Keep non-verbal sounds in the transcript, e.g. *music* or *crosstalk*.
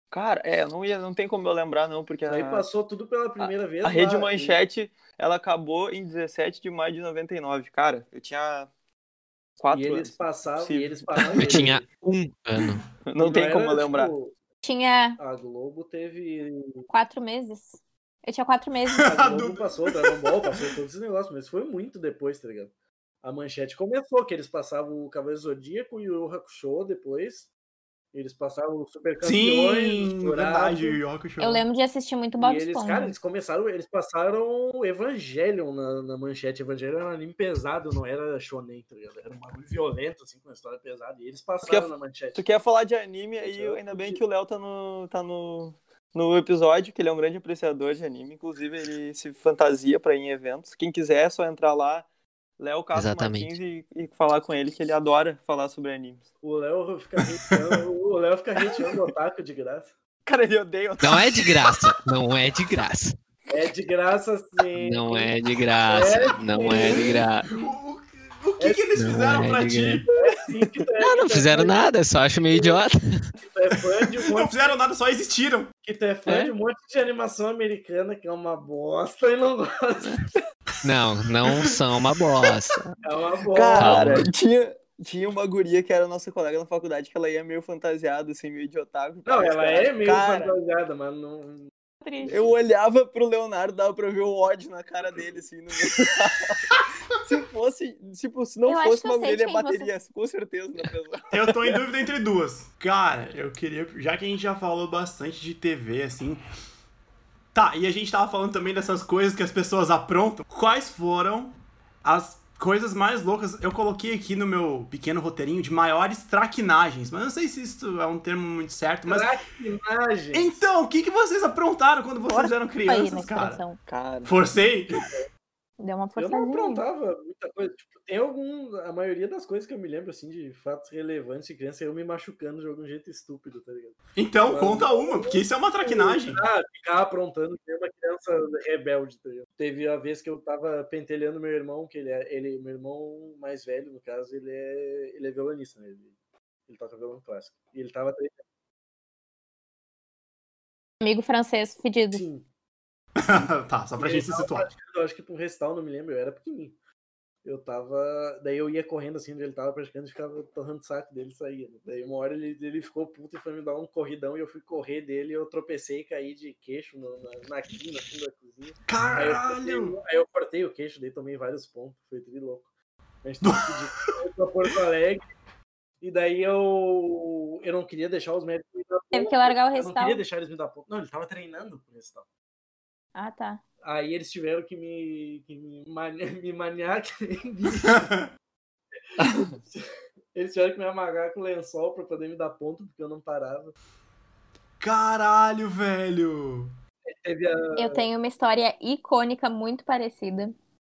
Cara, é, não, ia, não tem como eu lembrar, não, porque Isso Aí a, passou tudo pela primeira vez. a Rede lá, e- Manchete, ela acabou em 17 de maio de 99. Cara, eu tinha E 4 eles anos. passavam, Sim. e eles passavam. Eu tinha um ano. *laughs* Não tem era, como eu lembrar. tipo, Tinha a Globo teve. quatro meses. Eu tinha quatro meses. A A Globo dupla. passou o Dragon Ball, passou todos esses negócios, mas foi muito depois, tá ligado? a manchete começou, que eles passavam o Cavaleiro Zodíaco e o Yu Hakusho depois. Eles passavam o Super Campeões, Sim, Dourado, verdade, o Yoko Show. Eu lembro de assistir muito Bob e eles, Esponja. cara, eles começaram, eles passaram o Evangelion na, na manchete. Evangelion era um anime pesado, não era shonen, tá ligado? Era um bagulho violento, assim, com uma história pesada. E eles passaram Porque- na manchete. Tu quer falar de anime aí, ainda bem que o Léo tá no. tá no. No episódio, que ele é um grande apreciador de anime, inclusive ele se fantasia pra ir em eventos. Quem quiser é só entrar lá, Léo Castro Exatamente. Martins, e, e falar com ele, que ele adora falar sobre animes. *laughs* O Léo fica hateando, o Léo fica hateando o Otaku de graça. Cara, ele odeia. Não é de graça, não é de graça. É de graça, sim. Não é de graça, não é de graça. O, o- o que, que eles Não, fizeram é pra de ti? Sim, que tu é, Ah, não que tu é fizeram fã- nada, eu só acho meio idiota. que tu é fã de um monte Não fizeram nada, só existiram. que tu é fã É? de um monte de animação americana que é uma bosta e não gosta. Não, não são uma bosta. É uma bosta. Cara, Calma. *laughs* tinha, tinha uma guria que era nossa colega na faculdade, que ela ia meio fantasiada, assim, meio de otaku. não, ela é meio cara, fantasiada, mas não. Triste. Eu olhava pro Leonardo, dava pra ver o ódio na cara dele, assim. No... *laughs* se fosse, tipo, se não Eu acho fosse que uma eu sei guria, de ele quem bateria, com certeza, na pessoa. Eu tô em dúvida entre duas. Cara, eu queria. Já que a gente já falou bastante de TV, assim. Tá, e a gente tava falando também dessas coisas que as pessoas aprontam. Quais foram as coisas mais loucas? Eu coloquei aqui no meu pequeno roteirinho de maiores traquinagens, mas eu não sei se isso é um termo muito certo, mas. Traquinagem. Então, o que, que vocês aprontaram quando vocês eram Foi na crianças, cara? expressão. Cara, Forcei? Deu uma Eu é não forçadinha. aprontava muita coisa. Tipo, tem algum. A maioria das coisas que eu me lembro, assim, de fatos relevantes de criança, eu me machucando de algum jeito estúpido, tá ligado? Então, conta uma, porque isso é uma traquinagem. Ah, ficar aprontando que nem uma criança rebelde, tá ligado? Teve a vez que eu tava pentelhando meu irmão, que ele é. Ele, meu irmão mais velho, no caso, ele é. Ele é violonista, né? Ele, ele toca violão clássico. E ele tava Amigo francês fedido. assim, *laughs* tá, só pra gente se situar. eu acho que pra um restauro, não me lembro, eu era pequenininho. Eu tava. Daí eu ia correndo assim, onde ele tava praticando e ficava torrando o saco dele e saía. né? Daí uma hora ele, ele ficou puto e foi me dar um corridão e eu fui correr dele e eu tropecei e caí de queixo no- na, na quina, assim, da cozinha. Aí eu, cortei, Caralho! o- aí eu cortei o queixo, daí tomei vários pontos, foi tudo louco. A gente teve *laughs* que ir pra Porto Alegre. E daí eu. Eu não queria deixar os médicos me dar Teve ponto, que largar Eu o não queria restauro. deixar eles me dar ponto. Não, ele tava treinando pro restauro. Ah, tá. Aí eles tiveram que me, que me, mane, *laughs* me maniar. que nem *laughs* bicho. eles tiveram que me amarrar com lençol pra poder me dar ponto, porque eu não parava. Caralho, velho! Teve a- Eu tenho uma história icônica muito parecida.